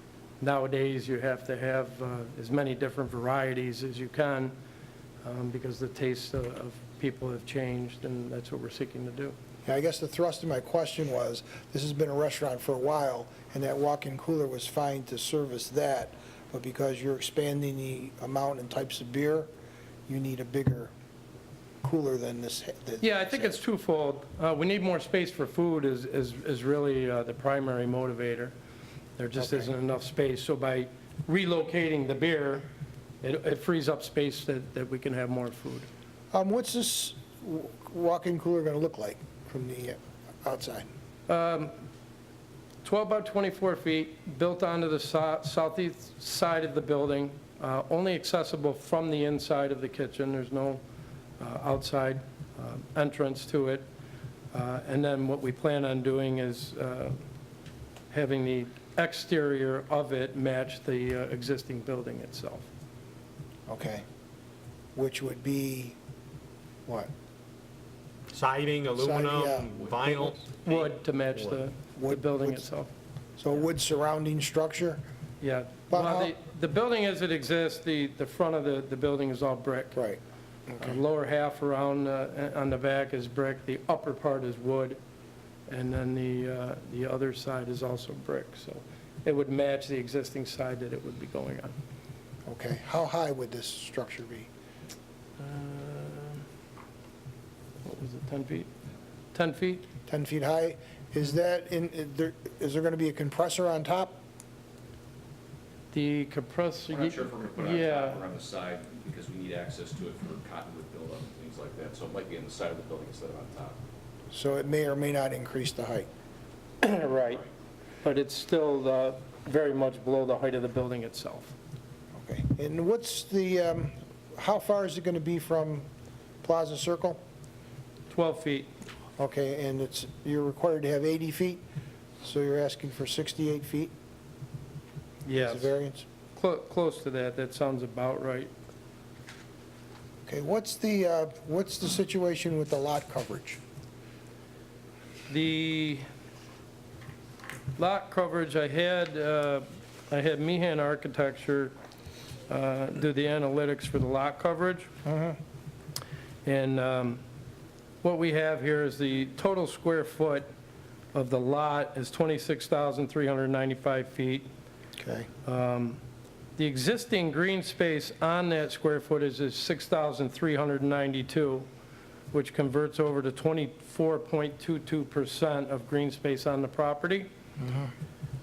nowadays, you have to have uh, as many different varieties as you can, um, because the tastes of- of people have changed, and that's what we're seeking to do. Yeah, I guess the thrust of my question was, this has been a restaurant for a while, and that walk-in cooler was fine to service that, but because you're expanding the amount and types of beer, you need a bigger cooler than this. that- Yeah, I think it's twofold. Uh, We need more space for food is, is is really uh, the primary motivator. There just Okay. isn't enough space, so by relocating the beer, it it frees up space that, that we can have more food. Um, what's this w- walk-in cooler gonna look like from the outside? 12 by 24 feet, built onto the so- southeast side of the building, uh, only accessible from the inside of the kitchen. There's no uh, outside um, entrance to it. Uh, And then what we plan on doing is uh, having the exterior of it match the uh, existing building itself. Okay, which would be, what? Siding, aluminum, yeah. vinyl. Wood to match the, the Wood- building wood- itself. So a wood surrounding structure? Yeah. But Well, how- the, the building as it exists, the, the front of the, the building is all brick. Right. Uh, Lower half around, uh, on the back is brick, the upper part is wood, and then the, uh, the other side is also brick, so it would match the existing side that it would be going on. Okay, how high would this structure be? What was it, 10 feet? 10 feet? 10 feet high? Is that in, is there- is there going to be a compressor on top? The compressor... We're not sure if we're gonna put it on Yeah, top or on the side, because we need access to it for cottonwood buildup and things like that, so it might be on the side of the building instead of on top. So it may or may not increase the height. right, but it's still uh, very much below the height of the building itself. Okay. And what's the, um, how far is it going to be from Plaza Circle? 12 feet, Okay, and it's, you're required to have 80 feet, so you're asking for 68 feet as a yes, variance? Clo- close to that, that sounds about right. Okay, what's the, uh, what's the situation with the lot coverage? The lot coverage, I had, uh, I had Meehan Architecture uh, do the analytics for the lot coverage. And um, what we have here is the total square foot of the lot is 26,395 feet. Okay, The existing green space on that square footage is 6,392, which converts over to 24.22% of green space on the property.